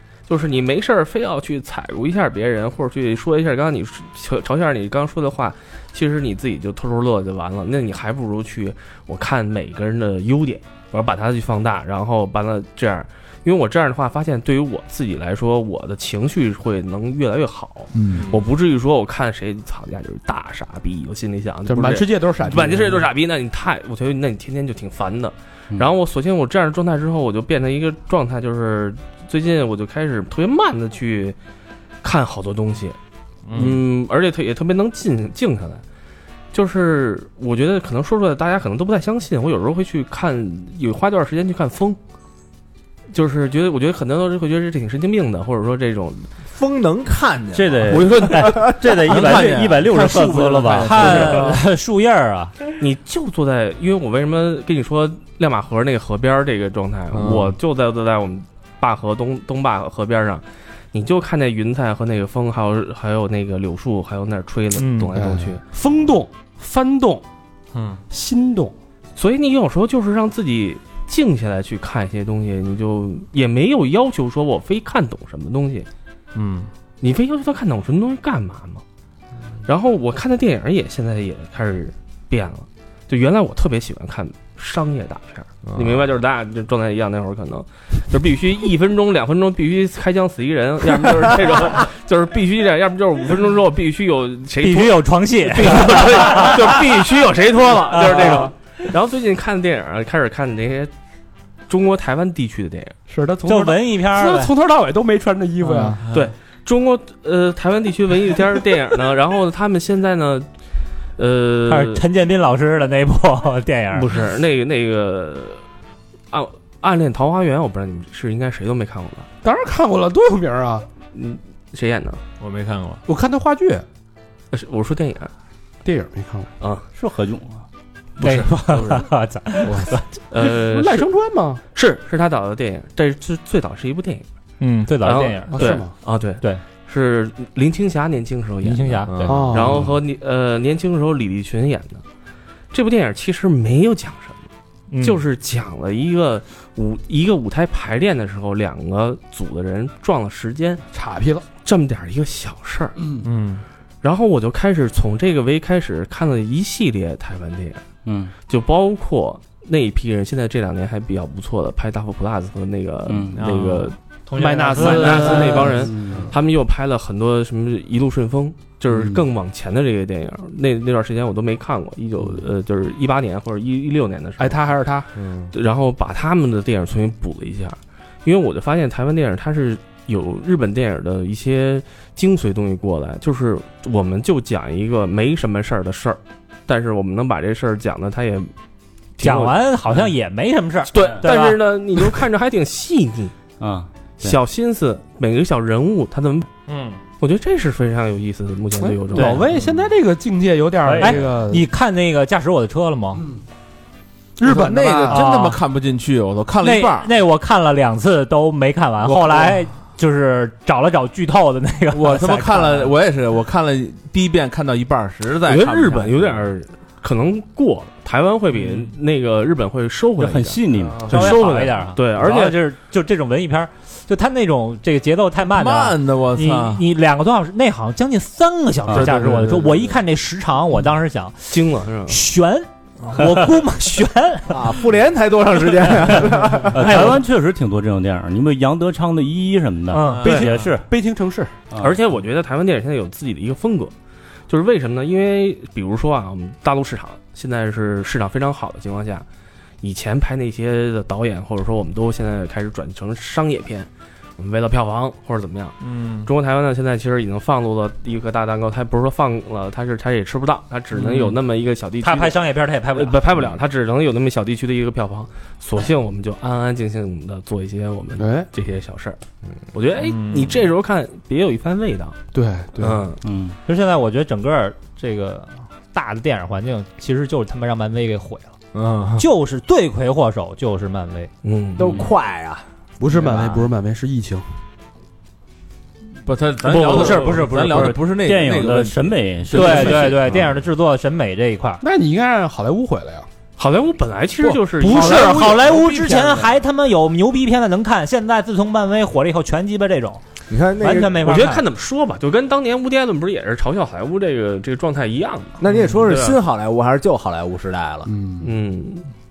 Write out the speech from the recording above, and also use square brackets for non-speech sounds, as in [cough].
就是你没事儿非要去踩入一下别人，或者去说一下刚刚你嘲嘲笑你刚刚说的话，其实你自己就偷偷乐就完了。那你还不如去我看每个人的优点，我要把它去放大，然后把它这样，因为我这样的话，发现对于我自己来说，我的情绪会能越来越好。嗯，我不至于说我看谁操家就是大傻逼，我心里想这不是满世界都是傻逼，满世界都是傻逼，那你太我觉得那你天天就挺烦的。嗯然后我索性我这样的状态之后，我就变成一个状态，就是最近我就开始特别慢的去看好多东西，嗯，而且特也特别能静静下来。就是我觉得可能说出来大家可能都不太相信，我有时候会去看，有花段时间去看风。就是觉得，我觉得很多人会觉得这挺神经病的，或者说这种风能看见，这得我就说哎这得一百看一百六十赫兹了吧？看 [laughs] 树叶儿啊，你就坐在，因为我为什么跟你说亮马河那个河边儿这个状态，嗯我就在坐在我们坝河东东坝河边儿上，你就看见云彩和那个风，还有还有那个柳树，还有那儿吹的嗯动来动去。哎风动、幡动、嗯，心动。所以你有时候就是让自己静下来去看一些东西，你就也没有要求说我非看懂什么东西，嗯，你非要求他看懂什么东西干嘛嘛？然后我看的电影也现在也开始变了，就原来我特别喜欢看商业大片儿，啊你明白，就是咱俩这状态一样，那会儿可能就必须一分钟、两分钟必须开枪死一人，要么就是 [laughs] 这种，就是必须这样，要么就是五分钟之后必须有谁必脱须有床戏， [laughs] 就必须有谁脱了，就是这啊种。然后最近看的电影啊，开始看那些中国台湾地区的电影，是他从就头到文艺片儿从呗。从头到尾都没穿着衣服呀，中国呃台湾地区文艺片儿电影呢，然后他们现在呢，呃，还是陈建斌老师的那部 [laughs] 电影儿，不是那个那个暗暗恋桃花源，我不知道你们是应该谁都没看过吧？ [laughs] 当然看过了，多有名儿啊！嗯，谁演的？我没看过，我看他话剧，呃是我说电影电影没看过，啊，是何炅啊，不是， [laughs] 我操， [laughs] 呃，赖是声川吗？是是他导的电影，这是最早是一部电影嗯，最早然的后电影儿，啊对是吗？啊，对对，是林青霞年轻时候林演的，青霞，嗯对哦，然后和你呃年轻时候李立群演的这部电影其实没有讲什么，嗯就是讲了一个舞一个舞台排练的时候，两个组的人撞了时间，岔劈了，这么点儿一个小事儿。嗯然后我就开始从这个为开始看了一系列台湾电影，嗯就包括那一批人，现在这两年还比较不错的，拍《大佛普拉斯》和那个、嗯那个同学麦纳斯麦纳斯那帮人，嗯他们又拍了很多什么《一路顺风》，就是更往前的这个电影。那那段时间我都没看过，一九呃，就是一八年或者一一六年的时候，爱嗯哎他还是他，然后把他们的电影重新补了一下，因为我就发现台湾电影它是有日本电影的一些精髓东西过来，就是我们就讲一个没什么事儿的事儿，但是我们能把这事儿讲的它也讲完好像也没什么事儿，对，对吧但是呢，你就看着还挺细腻，啊，对小心思，每个小人物他怎么，嗯，我觉得这是非常有意思的。目前对有这老种，魏现在这个境界有点儿哎这个你看那个驾驶我的车了吗？日本那的吧个真他妈啊看不进去，我都看了一半那儿。那我看了两次都没看完，我后来就是找了找剧透的那个才，我他妈看了，我也是，我看了第一遍看到一半儿，实我在觉得看不日下本去有点儿可能过了，台湾会比那个日本会收回就来一点，很细腻嘛。 [laughs] 稍微收好回来一嗯点啊对，而然后且就是就这种文艺片儿，就他那种这个节奏太慢的啊，慢的，我你操！你两个多小时，那好像将近三个小啊对时驾驶我的对车，对对嗯我一看这时长，我当时想惊了是吧？悬，我估摸悬，啊，复联才多长时间啊？ [laughs] 呃台湾确实挺多这种电影，你们杨德昌的《一一》什么的，嗯，对，也是。悲情城市，啊而且我觉得台湾电影现在有自己的一个风格，就是为什么呢？因为比如说啊，我们大陆市场现在是市场非常好的情况下，以前拍那些的导演，或者说我们都现在开始转成商业片，我们为了票房或者怎么样。嗯中国台湾呢，现在其实已经放入了一个大蛋糕，它不是说放了，它是它也吃不到，它只能有那么一个小地区的。他嗯拍商业片儿他也拍不呃了，不拍不了，它只能有那么小地区的一个票房。索性我们就安安静静的做一些我们哎，这些小事儿。我觉得，哎，嗯你这时候看别有一番味道。对对，嗯，嗯，其实现在我觉得整个这个大的电影环境，其实就是他妈让漫威给毁了，嗯，就是罪魁祸首就是漫威。嗯，都快啊！不是对漫吧威，不是漫威，是疫情。不，他咱不聊的不是不是不是咱聊不的是不是那电那影个问的题审美是，对对对，电影影的制作、审美这一块儿，那你应该让好莱坞回来呀。好莱坞本来其实就是不是好莱坞有好莱牛坞逼之片前子还他妈有牛逼片子能看，现在自从漫威火了以后，全鸡巴这种，嗯你看那完全个，没法我觉得看怎么说吧，就跟当年乌迪埃伦不是也是嘲笑好莱坞这个这个状态一样嘛。那你得说是对啊新好莱坞还是旧好莱坞时代了？嗯，嗯，